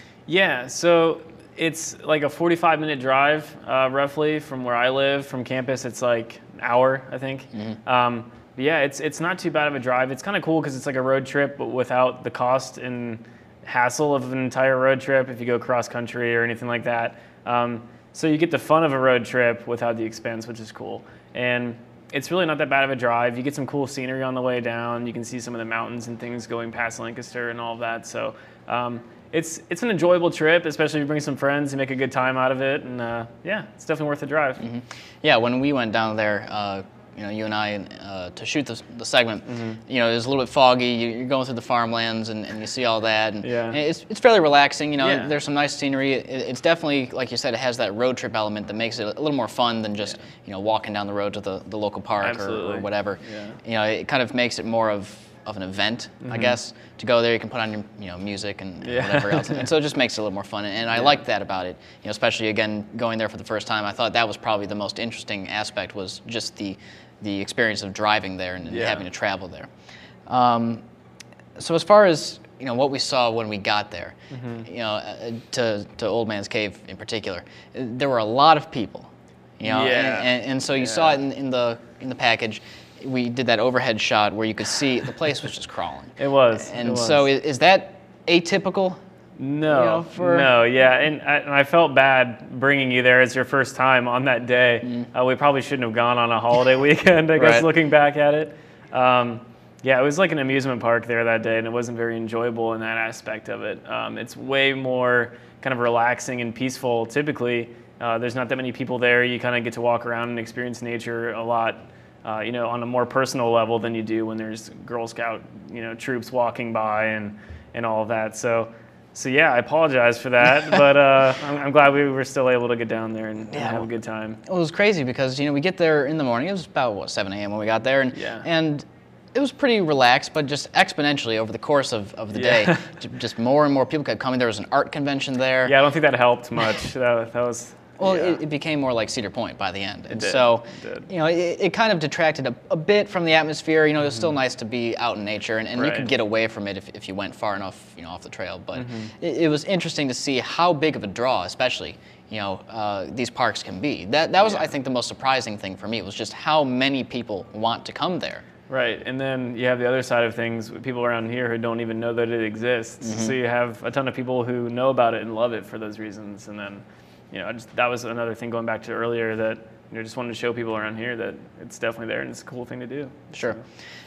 Yeah, so it's like a 45 minute drive, uh, roughly, from where I live. From campus, it's like an hour, I think. Um, but yeah, it's it's not too bad of a drive. It's kind of cool because it's like a road trip, but without the cost and hassle of an entire road trip if you go cross country or anything like that. Um, so you get the fun of a road trip without the expense, which is cool. And it's really not that bad of a drive. You get some cool scenery on the way down. You can see some of the mountains and things going past Lancaster and all of that. So um, it's it's an enjoyable trip, especially if you bring some friends and make a good time out of it. And uh, yeah, it's definitely worth the drive. Yeah, when we went down there, uh, you know, you and I, uh, to shoot the, the segment, you know, it was a little bit foggy. You, you're going through the farmlands and, and you see all that. And Yeah. and it's, it's fairly relaxing. You know, Yeah. there's some nice scenery. It, it's definitely, like you said, it has that road trip element that makes it a little more fun than just, you know, walking down the road to the, the local park or, or whatever. Yeah. You know, it kind of makes it more of, of an event, I Mhm. guess. To go there, you can put on your, you know, music and, and Yeah. whatever else. And so it just makes it a little more fun. And I Yeah. like that about it. You know, especially again going there for the first time. I thought that was probably the most interesting aspect was just the the experience of driving there and, and Yeah. having to travel there. Um, so as far as you know, what we saw when we got there, Mhm. you know, uh, to to Old Man's Cave in particular, uh, there were a lot of people. You know, Yeah. and, and, and so you saw it in, in the in the package. We did that overhead shot where you could see the place was just crawling. It was. And it was. so is, is that atypical? No, you know, for- no, yeah, and I, and I felt bad bringing you there as your first time on that day. Uh, we probably shouldn't have gone on a holiday weekend, I guess, Right. looking back at it. Um, yeah, it was like an amusement park there that day, and it wasn't very enjoyable in that aspect of it. Um, it's way more kind of relaxing and peaceful. Typically, uh, there's not that many people there. You kind of get to walk around and experience nature a lot. Uh, you know, on a more personal level than you do when there's Girl Scout, you know, troops walking by and, and all of that. So so yeah, I apologize for that, but uh, I'm, I'm glad we were still able to get down there and, and have a good time. Well, it was crazy because you know we get there in the morning. It was about what 7 a.m. when we got there, and Yeah. and it was pretty relaxed, but just exponentially over the course of, of the Yeah. day, just more and more people kept coming. There was an art convention there. Yeah, I don't think that helped much. that, that was Well, it, it became more like Cedar Point by the end, and so you know it, it kind of detracted a, a bit from the atmosphere. You know, it was still nice to be out in nature, and, and you could Mm-hmm. Get away from it if, if you went far enough, you know, off the trail. But Mhm. it, it was interesting to see how big of a draw, especially you know, uh, these parks can be. That that was, I think, the most surprising thing for me was just how many people want to come there. Right, and then you have the other side of things, people around here who don't even know that it exists. Mhm. So you have a ton of people who know about it and love it for those reasons. And then, you know, just, that was another thing going back to earlier that you know just wanted to show people around here that it's definitely there and it's a cool thing to do. Sure.